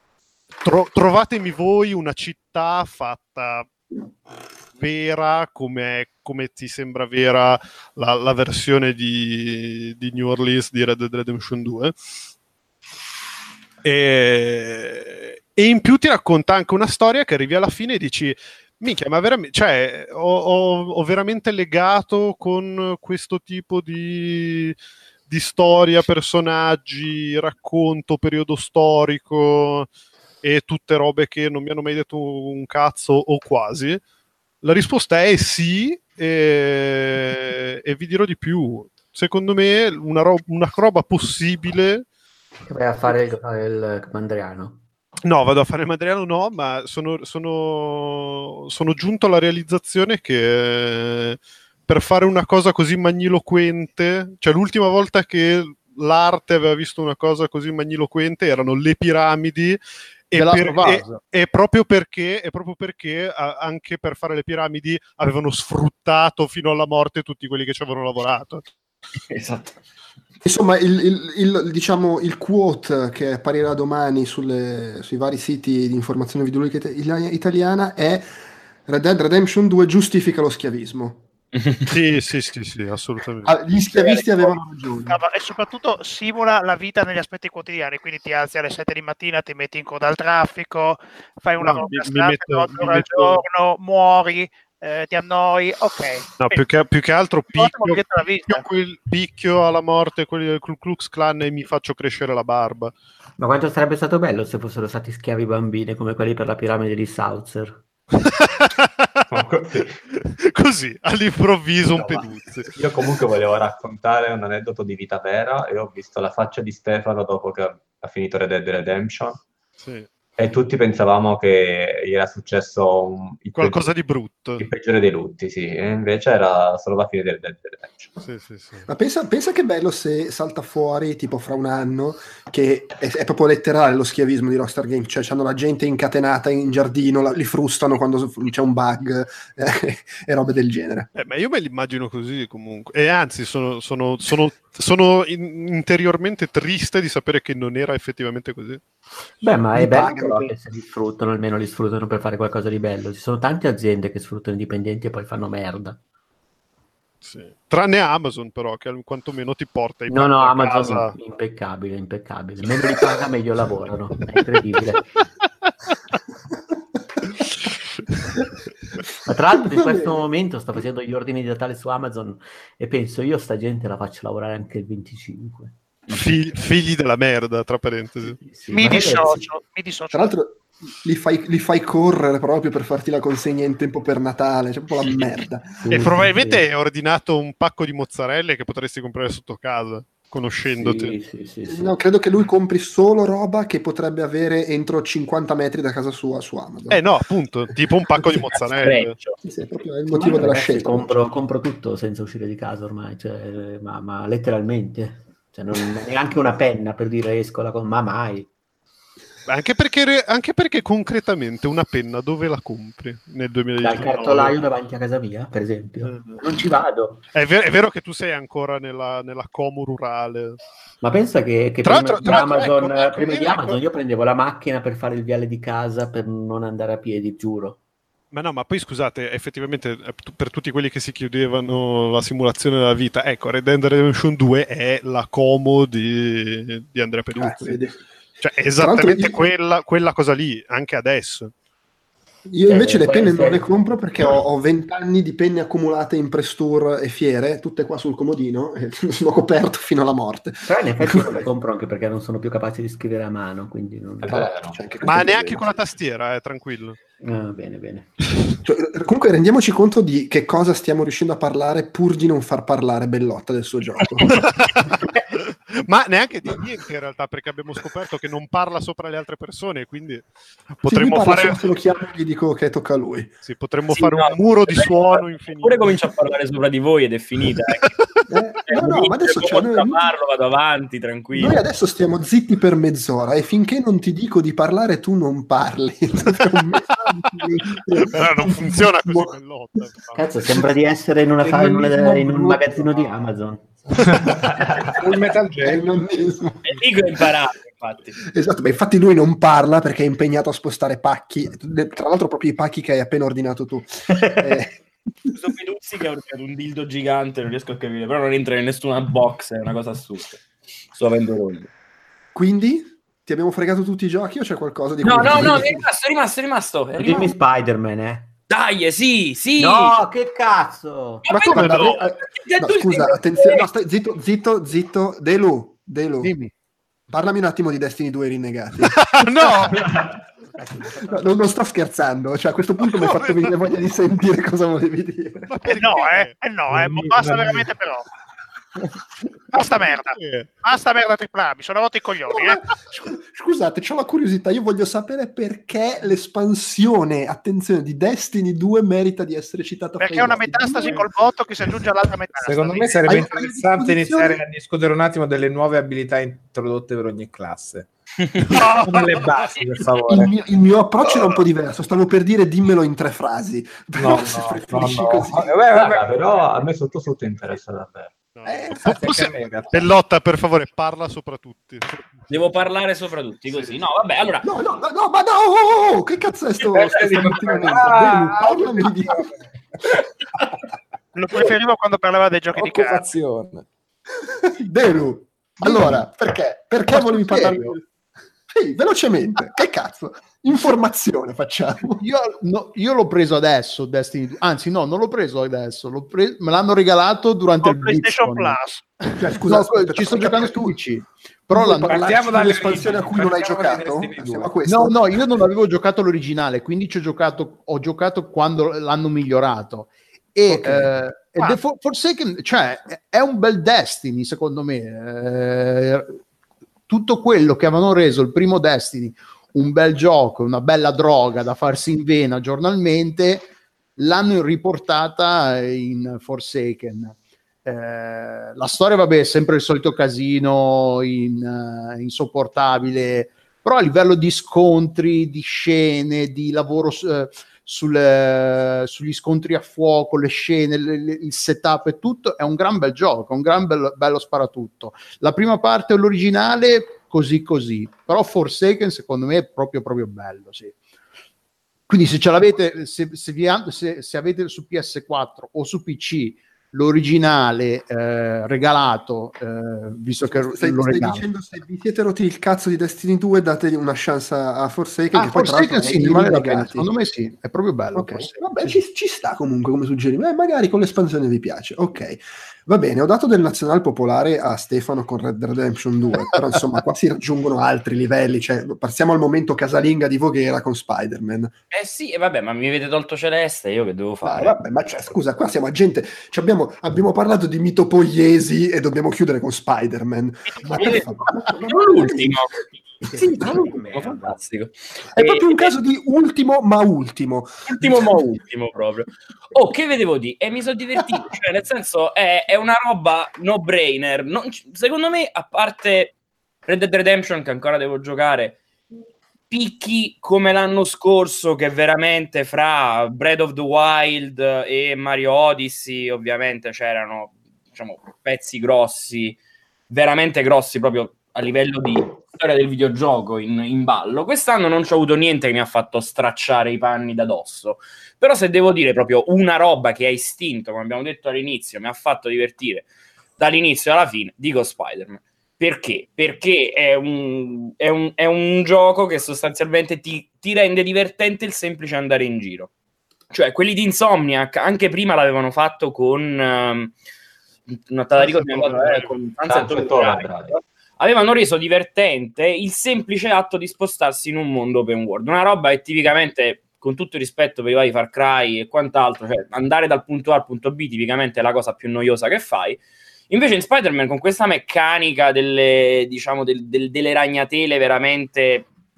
tro- trovatemi voi una città fatta vera come, come ti sembra vera la, la versione di, di New Orleans di Red Dead Redemption 2 e, e in più ti racconta anche una storia che arrivi alla fine e dici minchia ma veramente cioè ho, ho, ho veramente legato con questo tipo di di storia, personaggi, racconto, periodo storico e tutte robe che non mi hanno mai detto un cazzo o quasi. La risposta è sì e, e vi dirò di più. Secondo me una, ro- una roba possibile... Che vai a fare il, il Mandriano. No, vado a fare il Mandriano no, ma sono, sono, sono giunto alla realizzazione che per fare una cosa così magniloquente, cioè l'ultima volta che l'arte aveva visto una cosa così magniloquente erano le piramidi e, per, e, e, proprio perché, e proprio perché a, anche per fare le piramidi avevano sfruttato fino alla morte tutti quelli che ci avevano lavorato. Esatto. Insomma, il, il, il, diciamo, il quote che apparirà domani sulle, sui vari siti di informazione videoludica italiana è Red Dead Redemption 2 giustifica lo schiavismo sì, sì, sì, sì, assolutamente. Ah, gli schiavisti avevano ragione. E soprattutto simula la vita negli aspetti quotidiani, quindi ti alzi alle 7 di mattina, ti metti in coda al traffico, fai una No, mi- volta mi ore al giorno, muori, eh, ti annoi, ok. No, più che, più che altro picchio, picchio quel picchio alla morte quelli del Ku Klux Klan e mi faccio crescere la barba. Ma quanto sarebbe stato bello se fossero stati schiavi bambini come quelli per la piramide di Sautzer. Così, all'improvviso un No, ma- peduzzi. Io comunque volevo raccontare un aneddoto di vita vera e ho visto la faccia di Stefano dopo che ha finito Red Dead Redemption Sì. E tutti pensavamo che gli era successo un, il, Qualcosa di brutto. il peggiore dei lutti, sì, e invece era solo la fine del Dead Redemption. Sì, sì, sì. Ma pensa, pensa che bello se salta fuori, tipo fra un anno, che è, è proprio letterale lo schiavismo di Rockstar Games, cioè hanno la gente incatenata in giardino, la- li frustano quando c'è un bug eh, e robe del genere. Eh, ma io me l'immagino così comunque. E anzi, sono, sono- sono- sono in- interiormente triste di sapere che non era effettivamente così. Beh, ma è bello che se li sfruttano, almeno li sfruttano per fare qualcosa di bello. Ci sono tante aziende che sfruttano i dipendenti e poi fanno merda. Sì. Tranne Amazon, però, che quantomeno ti porta i No, no, Amazon casa. impeccabile, impeccabile. Meno li paga, meglio lavorano. È incredibile. Ma tra l'altro in questo momento sto facendo gli ordini di Natale su Amazon e penso io sta gente la faccio lavorare anche il 25. Figli, figli della merda, tra parentesi. Sì, Mi ma sai che- dissocio, mi dissocio. Tra l'altro li fai, li fai correre proprio per farti la consegna in tempo per Natale, cioè proprio la merda. sì, E sì, probabilmente sì. hai ordinato un pacco di mozzarelle che potresti comprare sotto casa, conoscendoti. Sì, sì, sì, sì. No, credo che lui compri solo roba che potrebbe avere entro 50 metri da casa sua su Amazon. Eh no, appunto, tipo un pacco di mozzarelle. Sì, sì, è proprio il motivo della Ragazzi, scelta. Compro, compro tutto senza uscire di casa ormai, cioè, ma, ma letteralmente. Cioè, non, neanche una penna per dire esco la con... Ma mai. Anche perché, anche perché concretamente una penna dove la compri nel Dal 2019? cartolaio davanti a casa mia, per esempio. Eh. Non ci vado. È, ver- è vero che tu sei ancora nella, nella Como rurale. Ma pensa che, che Tra prima, tra l'altro, Amazon, ecco, ecco, prima di ecco. Amazon io prendevo la macchina per fare il viale di casa per non andare a piedi, giuro. Ma no, ma poi scusate, effettivamente eh, per tutti quelli che si chiudevano la simulazione della vita, ecco, Red Dead Redemption 2 è la Como di, di Andrea Peduzzi. vedi. Cioè, è esattamente quella, quella cosa lì, anche adesso. Io invece Eh, le penne non le compro perché ho, ho 20 anni di penne accumulate in press tour e fiere, tutte qua sul comodino, e sono coperto fino alla morte. Però in effetti non le compro anche perché non sono più capace di scrivere a mano, quindi non... C'è anche Ma neanche con la tastiera, eh, tranquillo. Ah, bene, bene. Cioè, comunque rendiamoci conto di che cosa stiamo riuscendo a parlare pur di non far parlare Bellotta del suo gioco. Ma neanche di niente in realtà, perché abbiamo scoperto che non parla sopra le altre persone, quindi Sì, potremmo parla fare, se lo chiamo e gli dico che tocca a lui. sì, potremmo Sì, fare no, un muro di oppure- suono infinito. Oppure comincia a parlare sopra di voi ed è finita. ecco. Eh, no, no, ma adesso cioè, noi, parlo, vado avanti, tranquillo. noi adesso stiamo zitti per mezz'ora e finché non ti dico di parlare tu non parli. Però non funziona così bellotta. Cazzo, sembra di essere in, una fa- in, una- in un magazzino di Amazon. Full Metal È il nonnismo. E dico imparato, infatti. Esatto, ma infatti lui non parla perché è impegnato a spostare pacchi, tra l'altro proprio i pacchi che hai appena ordinato tu. Eh, Questo Peduzzi che ha ordinato un dildo gigante, non riesco a capire, però non entra in nessuna box, è una cosa assurda. Sto avendo voglia. quindi ti abbiamo fregato tutti i giochi o c'è qualcosa di No, no, no, è rimasto, è rimasto, è rimasto. È Dimmi rimasto. Spider-Man, eh. Dai, eh, sì, sì. No, che cazzo! Ma poi- come no? no? Eh, no, scusa, attenzione, no, stai- zitto, zitto, zitto, Delu, Delu, Dimmi. parlami un attimo di Destiny 2 rinnegati. no! No, non, non sto scherzando, cioè a questo punto mi hai fatto venire voglia di sentire cosa volevi dire. Ma Eh no, eh, eh no, eh, ma basta veramente però. Basta merda. Basta merda tripla mi sono rotto i coglioni, eh. Scu- Scusate, ho la curiosità, io voglio sapere perché l'espansione, attenzione, di Destiny 2 merita di essere citata Perché è una metastasi col botto che si aggiunge all'altra metastasi. Secondo me sarebbe Hai- interessante iniziare a discutere un attimo delle nuove abilità introdotte per ogni classe. No. Le basi, per Il favore. mio, il mio approccio era un po' diverso, stavo per dire dimmelo in tre frasi. Però No, se no, preferisci no, no. così. Vabbè, però a me sotto sotto interessa davvero. No. Eh, Infatti, Forse- anche a me, in realtà. Bellotta, per favore, parla sopra tutti. Devo parlare sopra tutti così. No, vabbè, allora. No, no, no, no, ma no, oh, oh, oh, che cazzo è sto, sto di-? Ah, parlami di... Lo preferivo quando parlava dei giochi di carta. Occupazione. Delu, allora, perché? Perché volevi parlare? Sì, velocemente, che cazzo? Informazione facciamo. Io, no, io l'ho preso adesso, Destiny 2. Anzi, no, non l'ho preso adesso. l'ho pre- me l'hanno regalato durante Con il PlayStation Blizzcon. Plus. Cioè, scusa, No, aspetta, ci sto giocando su PC. Però Partiamo dalle dall'espansione a cui non hai giocato? Destiny Siamo a 2. questo? No, no, io non avevo giocato l'originale, quindi ci ho giocato, ho giocato quando l'hanno migliorato. E Ok. eh, Ah. for- Forsaken, cioè, è un bel Destiny, secondo me. Eh, tutto quello che avevano reso il primo Destiny un bel gioco, una bella droga da farsi in vena giornalmente, l'hanno riportata in Forsaken. Eh, la storia, vabbè, è sempre il solito casino in, eh, insopportabile, però a livello di scontri, di scene, di lavoro eh, sul- sugli scontri a fuoco, le scene, le- le- il setup e tutto, è un gran bel gioco, un gran bel- bello sparatutto. La prima parte originale, così così, però Forsaken secondo me è proprio proprio bello, sì. Quindi se ce l'avete, se, se, vi se- se avete su PS4 o su PC l'originale eh, regalato, eh, visto che Stai, lo stai regalo. dicendo se vi siete rotti il cazzo di Destiny 2 dategli una chance a Forsaken Ah, che Forsaken sì, è ne vale la pena. Secondo me sì, è proprio bello. Ok, Forsaken, vabbè, sì. ci, ci sta comunque come suggerimento. Eh, magari con l'espansione vi piace. Ok, va bene. Ho dato del nazionale popolare a Stefano con Red Redemption 2, però insomma, qua si raggiungono altri livelli. Cioè, passiamo al momento casalinga di Voghera con Spider-Man. Eh sì, e vabbè, ma mi avete tolto Celeste, io che devo Ah, fare? vabbè, ma cioè, scusa, qua siamo a gente. ci abbiamo, abbiamo parlato di mitopoiesi e dobbiamo chiudere con Spider-Man. Ma ma- ma- Sono l'ultimo. Sì, Merda. fantastico. È E- proprio un caso di ultimo, ma ultimo. ultimo ma ultimo proprio. Oh, che vedevo di? E mi sono divertito, cioè nel senso è, è una roba no brainer. Non secondo me, a parte Red Dead Redemption che ancora devo giocare, picchi come l'anno scorso che veramente fra Breath of the Wild e Mario Odyssey ovviamente c'erano diciamo pezzi grossi, veramente grossi proprio a livello di storia del videogioco in, in ballo. Quest'anno non c'ho avuto niente che mi ha fatto stracciare i panni da dosso. Però se devo dire proprio una roba che ha istinto, come abbiamo detto all'inizio, mi ha fatto divertire dall'inizio alla fine, dico Spider-Man. Perché? Perché è un, è un- è un gioco che sostanzialmente ti, ti rende divertente il semplice andare in giro. Cioè, quelli di Insomniac anche prima l'avevano fatto con... ehm, non te la ricordo, con Sunset Overdrive. Avevano reso divertente il semplice atto di spostarsi in un mondo open world. Una roba che tipicamente, con tutto il rispetto per i vari Far Cry e quant'altro, cioè andare dal punto A al punto B tipicamente è la cosa più noiosa che fai. Invece in Spider-Man con questa meccanica delle, diciamo, del- del- delle ragnatele veramente